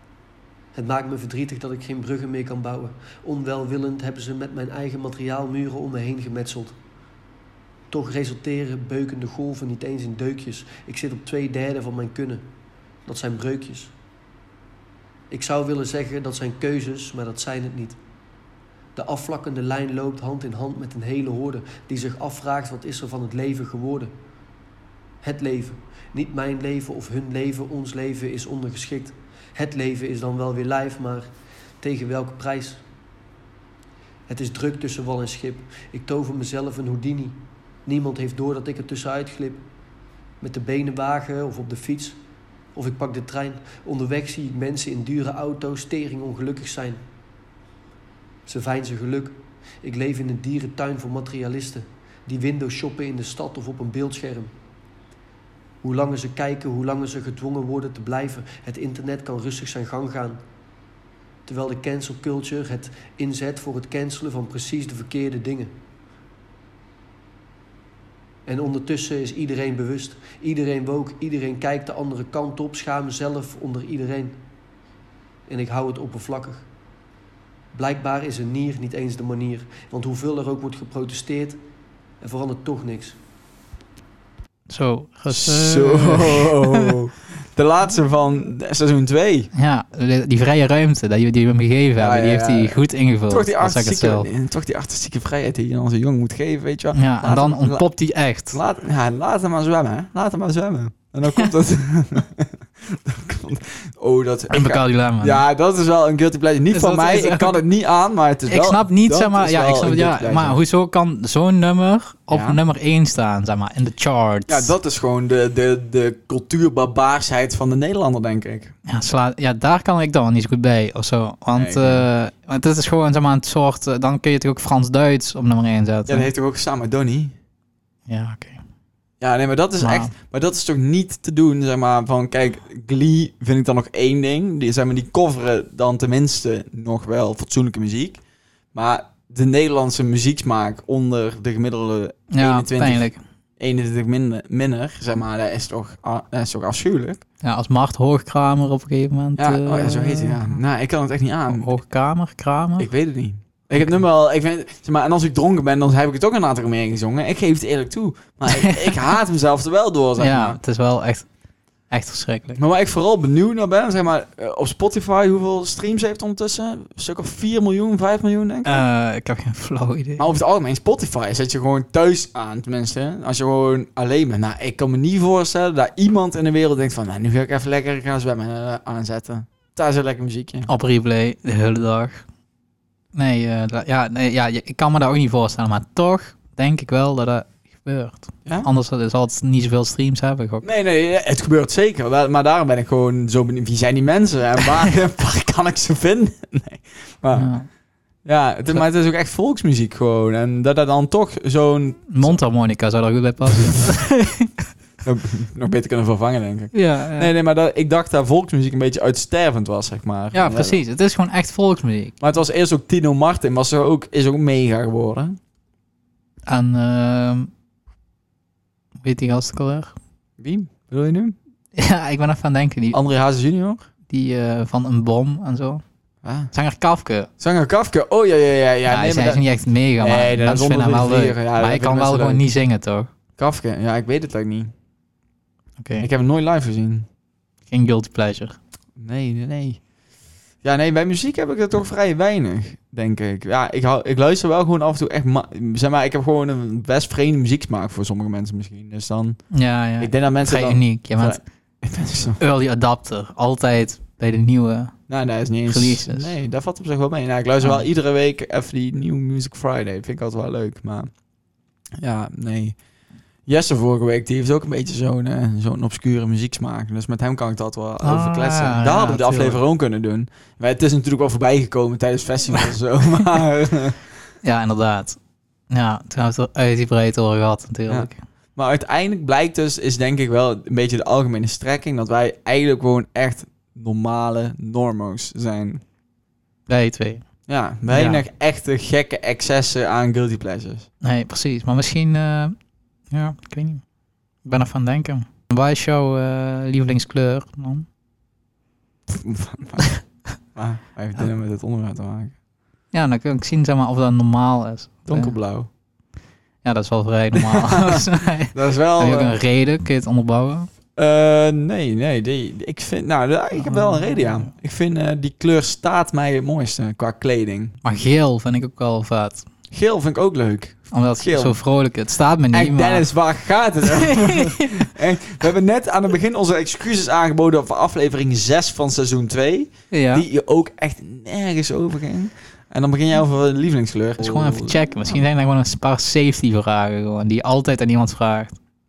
Het maakt me verdrietig dat ik geen bruggen meer kan bouwen. Onwelwillend hebben ze met mijn eigen materiaal muren om me heen gemetseld. Toch resulteren beukende golven niet eens in deukjes. Ik zit op twee derde van mijn kunnen. Dat zijn breukjes. Ik zou willen zeggen dat zijn keuzes, maar dat zijn het niet. De afvlakkende lijn loopt hand in hand met een hele hoorde die zich afvraagt wat is er van het leven geworden. Het leven, niet mijn leven of hun leven, ons leven is ondergeschikt. Het leven is dan wel weer lijf, maar tegen welke prijs? Het is druk tussen wal en schip. Ik tover mezelf een Houdini. Niemand heeft door dat ik er tussenuit glip. Met de benen wagen of op de fiets. Of ik pak de trein. Onderweg zie ik mensen in dure auto's tering ongelukkig zijn. Ze veinzen geluk. Ik leef in een dierentuin voor materialisten die windows shoppen in de stad of op een beeldscherm. Hoe langer ze kijken, hoe langer ze gedwongen worden te blijven. Het internet kan rustig zijn gang gaan. Terwijl de cancel culture het inzet voor het cancelen van precies de verkeerde dingen. En ondertussen is iedereen bewust. Iedereen woke, iedereen kijkt de andere kant op, schaam zelf onder iedereen. En ik hou het oppervlakkig. Blijkbaar is een nier niet eens de manier, want hoeveel er ook wordt geprotesteerd, er verandert toch niks. Zo, rustig. Zo. eh, De laatste van seizoen 2. Ja, die vrije ruimte die, die we hem Ja, gegeven hebben, die ja, heeft ja. hij goed ingevuld. Toch die, dat zeg ik het zelf. artistieke, toch die artistieke vrijheid die je aan zo'n jong moet geven, weet je wel. Ja, en Laat dan hem- la- ontpopt hij echt. Laat, ja, laat hem maar zwemmen, hè. Laat hem maar zwemmen. En dan komt het... dan komt- oh, dat... Een bokaal dilemma. Ja, dat is wel een guilty pleasure. Niet Is van dat- mij, is dat- ik kan het niet aan, maar het is wel... ik snap niet, dat zeg maar, is ja, wel ik snap, een ja, guilty pleasure. maar hoezo kan zo'n nummer op Ja. nummer 1 staan, zeg maar, in de charts? Ja, dat is gewoon de, de, de cultuurbarbaarsheid van de Nederlander, denk ik. Ja, sla, ja, daar kan ik dan wel niet zo goed bij, of zo. Want Nee, eh want dit is gewoon, zeg maar, een soort, eh, dan kun je het ook Frans-Duits op nummer 1 Ja, zetten. dat heeft toch ook samen met Donnie? Ja, oké. Ja, nee, maar dat is Maar- echt. Maar dat is toch niet te doen, zeg maar. Van kijk, Glee vind ik dan nog één ding. Die, zeg maar, die coveren dan tenminste nog wel fatsoenlijke muziek. Maar de Nederlandse muzieksmaak onder de gemiddelde Ja, 21. pijnlijk. 21 minder, minder zeg maar, dat is toch, ah, dat is toch afschuwelijk? Ja, als Mart Hoogkramer op een gegeven moment. Ja, eh, Oh. oh, ja, zo heet hij. Ja. Nou, ik kan het echt niet aan. Hoogkamer, Kramer. Ik weet het niet. Ik heb nu wel, ik vind, zeg maar, en als ik dronken ben, dan heb ik het ook een aantal keer meer gezongen. Ik geef het eerlijk toe. Maar ik, ik haat mezelf er wel door, zeg ja, maar. het is wel echt. Echt verschrikkelijk. Maar waar ik vooral benieuwd naar ben, zeg maar, eh, op Spotify, hoeveel streams heeft het ondertussen? Een stuk of 4 miljoen, 5 miljoen, denk ik. Eh, ik heb geen flauw idee. Maar over het algemeen, Spotify zet je gewoon thuis aan, tenminste. Als je gewoon alleen bent. Nou, ik kan me niet voorstellen dat iemand in de wereld denkt van... Nou, nu ga ik even lekker gaan zwemmen eh, aanzetten. Daar zit lekker muziekje. Op replay, de hele dag. Nee, eh, da- ja, nee ja, je- ik kan me dat ook niet voorstellen. Maar toch denk ik wel dat dat gebeurt. Ja? Anders zal het niet zoveel streams hebben. gok. Nee, nee, eh, het gebeurt zeker. Wel, Maar daarom ben ik gewoon zo benieuwd. Wie zijn die mensen? En waar, waar kan ik ze vinden? Nee. Maar, ja. Ja. het, is- maar het is ook echt volksmuziek gewoon. En dat dat dan toch zo'n... Mondharmonica zou daar goed bij passen. Nog beter kunnen vervangen, denk ik. ja, ja. Nee, nee, maar dat, ik dacht dat volksmuziek een beetje uitstervend was, zeg maar. ja, precies. Het is gewoon echt volksmuziek. Maar het was eerst ook Tino Martin, was er ook, is ook mega geworden. En ehm hoe heet die gast ook alweer? Wie? Wil je nu? Ja, ik ben even aan het denken. Die, André Hazes junior? die eh, van een bom en zo. Ah. Zanger Kafke. Zanger Kafka. Oh ja, ja, ja. ja. Ja, hij maar is dat- niet echt mega, maar Nee, dat is mensen vinden hem wel onder de leuk. vieren. Ja, dat maar hij vinden kan wel mensen gewoon leuk. niet zingen, toch? Oké, Kafka. Ja, ik weet het eigenlijk niet. Ik heb hem nooit live gezien. geen guilty pleasure. Nee, nee, nee. Ja, nee, bij muziek heb ik er toch vrij weinig, denk ik. Ja, ik, hou, ik luister wel gewoon af en toe echt... ma- Zeg maar, ik heb gewoon een best vreemde muzieksmaak voor sommige mensen misschien. Dus dan... Ja, ja. Ik denk dat mensen Vrij dan... uniek. Je bent Ik ben zo... early adapter. Altijd bij de nieuwe. Nou, dat is niet eens... Releases. Nee, dat valt op zich wel mee. Nou, ik luister Ja. wel iedere week even die New Music Friday. Vind ik altijd wel leuk, maar... Ja, nee. Jesse vorige week, die heeft ook een beetje zo'n eh, zo'n obscure muzieksmaak. Dus met hem kan ik dat wel Ah, over kletsen. ja, Daar hadden we de tuurlijk. aflevering ook kunnen doen. Maar het is natuurlijk wel voorbijgekomen tijdens festivals en zo. Maar, eh, Ja, inderdaad. Ja, toen hebben we het er uit die breedte over gehad natuurlijk. maar uiteindelijk blijkt dus, is denk ik wel een beetje de algemene strekking... dat wij eigenlijk gewoon echt normale normo's zijn. Wij twee. Ja, weinig echte gekke excessen aan guilty pleasures. Nee, precies. Maar misschien... eh, ja, ik weet niet. Ik ben ervan denken. Waar is jouw eh, lievelingskleur dan? Maar hij heeft dingen met het onderwerp te maken. Ja, dan kan ik zien zeg maar, of dat normaal is. Eh, Donkerblauw. Ja, dat is wel vrij normaal. Volgens mij. Dat is wel... Heb je ook eh, een reden? Kun je het onderbouwen? eh, nee, nee. Die, die- ik vind... Nou, da- ik heb Oh, wel een reden aan. Ik vind eh, die kleur staat mij het mooiste qua kleding. Maar geel vind ik ook wel vet. Geel vind ik ook leuk. Omdat het Geel. zo vrolijk Het staat me niet, En maar... Dennis, waar gaat het over? En we hebben net aan het begin onze excuses aangeboden voor aflevering 6 van seizoen 2. ja. Die je ook echt nergens over ging. En dan begin jij over de lievelingskleur. Dus gewoon even checken. Misschien zijn er gewoon een paar safety vragen gewoon, die je altijd aan iemand vraagt.